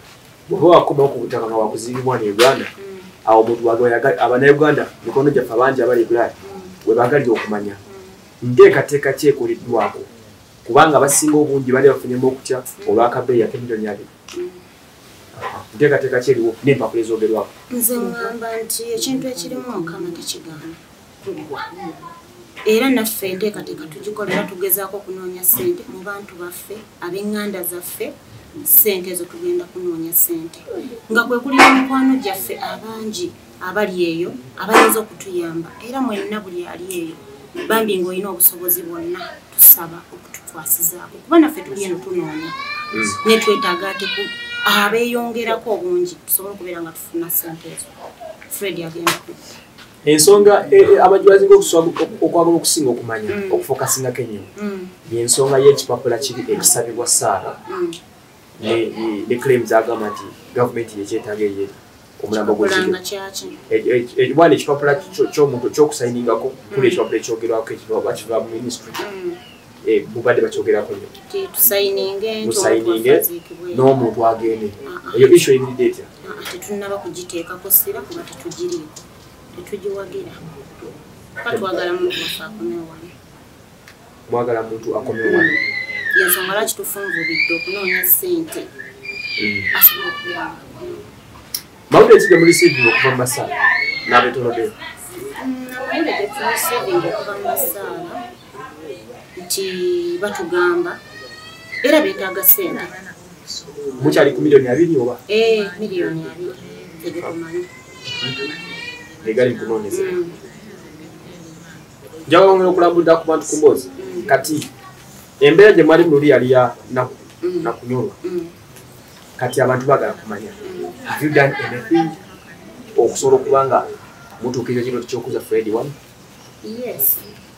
Bweba wakomawo ku butaka nga wakuziikibwa ne uganda Mm, awo omuntu abanauganda mikono gyaffe abangi abali ebulaaya mm, webagalira okumanya. Nteekateeka ki ekoliddwako kubanga abasinga obungi bali bafunyemu okutya olwakabeeyi akemiliyoni abiri. Mm. nteekateeka ki eriwo? N'empapula ezoogerwako nze ŋŋamba nti ekintu ekirimu mukama tekigana kuggwa era naffe enteekateeka tugikolera tugezaako okunoonya ssente mu bantu baffe ab'eŋŋanda zaffe ssente ezo tugenda kunoonya ssente. Nga kwe kuli emikwano gyaffe abangi abali eyo abayinza okutuyamba era mwenna buli ali eyo bambi ng'olina obusobozi bwonna tusaba okututwasizaako kuba naffe tuli eno tunoonya naye twetaaga ate abeeyongerako obungi tusobole okubeera nga tufuna ssente ezo. Fred agenda ensonga e- e- abantu okuswa- okwagala okusinga okumanya Mm. okufokasingako ennyo Mm, yensonga y'ekipapula kiri ekisabibwa saara mm. Ne- claims agamba nti gavumenti yekyetaaga eye omulambo kulanga gwekiri kyaki? Wana ekipapula kyo- ky'omuntu ky'okusayiningako kuli ekipapula ekyogerwako ekiro bakiva mu ministry. Mm. Eh, mubadde bakyogerako nti Musayininge, n'omuntu agende. Ah, ah. eyo isho eyimiride etya? Ah, tetunnaba kugiteekako sira kuba tetugiriiko. Tetugiwagira. Ka twagala muntu waffe akomewano mwagala muntu akomye wano yensonga lwaki tufunvubidde okunoonya ssente. Asobola okubeera nga akomye. mawulire ekijja muri sivingi okuva mu masaala n'abetolodeo amawulire getusevinga okuva mu masaala nti batugamba. Era beetaaga ssente. Mukyali ku miliyoni abiri oba? Ee miliyoni abiri. Tegetumanyi egali nkunoonyeza Mm, njagala ongera okulambulira ku bantu ku mboozi. Mm, kati embeera gye mwali mululi yali ya mm, nakunyolwa mm, kati abantu bagala kumanya have you done anything? Okusobola okuba nga mutuukiriza ekirooto ky'okuza fred wano yes.